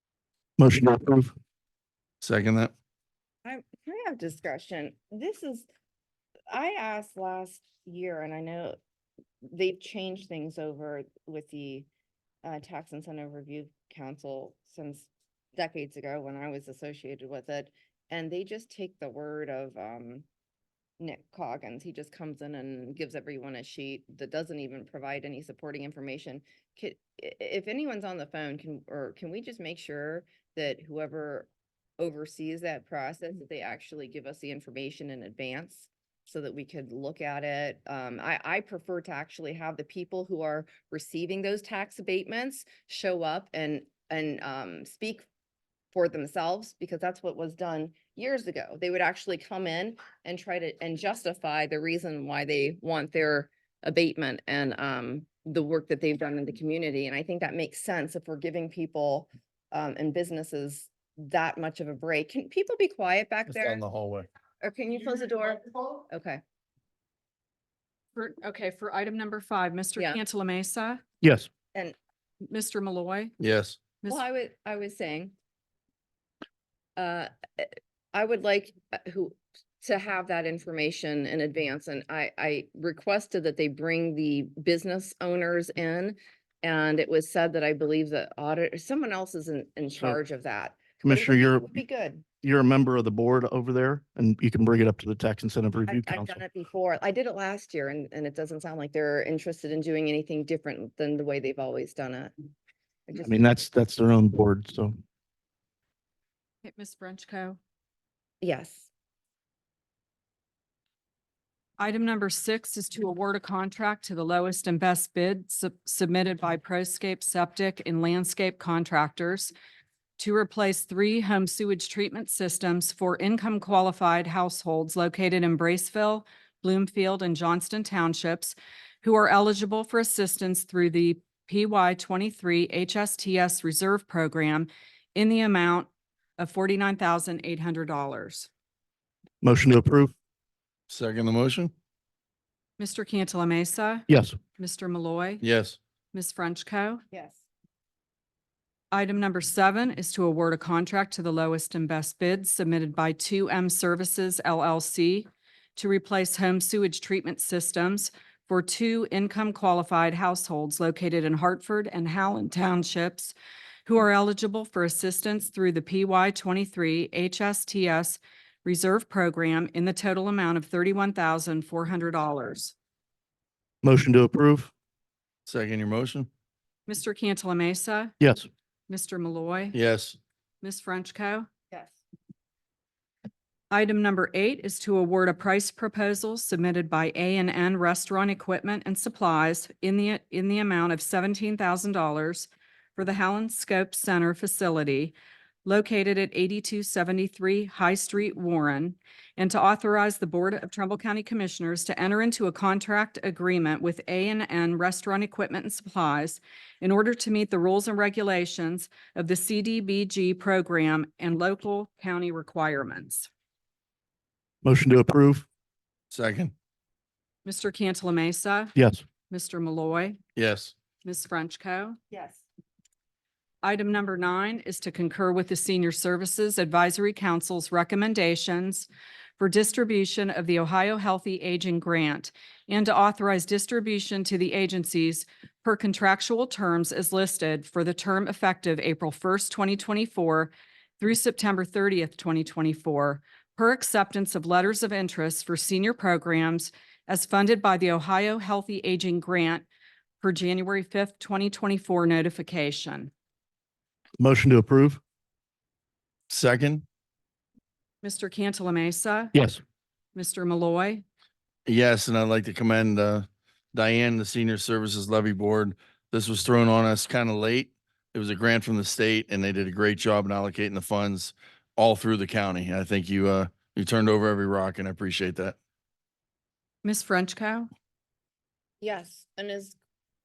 Motion to approve. Second that. I, can I have discussion? This is, I asked last year and I know they've changed things over with the uh, Tax Incentive Review Council since decades ago when I was associated with it. And they just take the word of um Nick Coggins. He just comes in and gives everyone a sheet that doesn't even provide any supporting information. Could, i- i- if anyone's on the phone, can, or can we just make sure that whoever oversees that process, that they actually give us the information in advance so that we could look at it. Um, I, I prefer to actually have the people who are receiving those tax abatements show up and, and, um, speak for themselves, because that's what was done years ago. They would actually come in and try to, and justify the reason why they want their abatement and, um, the work that they've done in the community. And I think that makes sense if we're giving people, um, and businesses that much of a break. Can people be quiet back It's down there? the hallway. Or can you close the door? Okay. For, okay, for item number five, Mr. Yeah. Cantala Mesa, Yes. Mr. Malloy. Yes. Ms. Well, I was, I was saying, uh, eh, I would like uh, who, to have that information in advance, and I, I requested that they bring the business owners in. And it was said that I believe the audit, someone else is in, in charge of that. But it Commissioner, would- it you're, would Be good. you're a member of the board over there and you can bring it up to the Tax Incentive I've, Review I've Council. done it before. I did it last year, and, and it doesn't sound like they're interested in doing anything different than the way they've always done it. I I just- mean, that's, that's their own board, so. Okay, Ms. Frenchco. Yes. Item number six is to award a contract to the lowest and best bid sub- submitted by Proscape Septic and Landscape Contractors to replace three home sewage treatment systems for income qualified households located in Braceville, Bloomfield, and Johnston Townships who are eligible for assistance through the PY twenty-three HSTS Reserve Program in the amount of forty-nine thousand eight hundred dollars. Motion to approve. Second the motion? Mr. Cantala Mesa, Yes. Mr. Malloy. Yes. Ms. Frenchco. Yes. Item number seven is to award a contract to the lowest and best bid submitted by Two M Services LLC to replace home sewage treatment systems for two income qualified households located in Hartford and Howland Townships who are eligible for assistance through the PY twenty-three HSTS Reserve Program in the total amount of thirty-one thousand four hundred dollars. Motion to approve. Second your motion? Mr. Cantala Mesa, Yes. Mr. Malloy. Yes. Ms. Frenchco. Yes. Item number eight is to award a price proposal submitted by A and N Restaurant Equipment and Supplies in the, in the amount of seventeen thousand dollars for the Howland Scope Center facility located at eighty-two seventy-three High Street, Warren, and to authorize the Board of Trumbull County Commissioners to enter into a contract agreement with A and N Restaurant Equipment and Supplies in order to meet the rules and regulations of the CDBG program and local county requirements. Motion to approve. Second? Mr. Cantala Mesa, Yes. Mr. Malloy, Yes. Ms. Frenchco. Yes. Item number nine is to concur with the Senior Services Advisory Council's recommendations for distribution of the Ohio Healthy Aging Grant and to authorize distribution to the agencies per contractual terms as listed for the term effective April first, twenty twenty-four through September thirtieth, twenty twenty-four, per acceptance of letters of interest for senior programs as funded by the Ohio Healthy Aging Grant per January fifth, twenty twenty-four notification. Motion to approve. Second? Mr. Cantala Mesa. Yes. Mr. Malloy. Yes, and I'd like to commend uh, Diane, the Senior Services Levy Board. This was thrown on us kind of late. It was a grant from the state and they did a great job in allocating the funds all through the county. I think you, uh, you turned over every rock and I appreciate that. Ms. Frenchco. Yes, and as,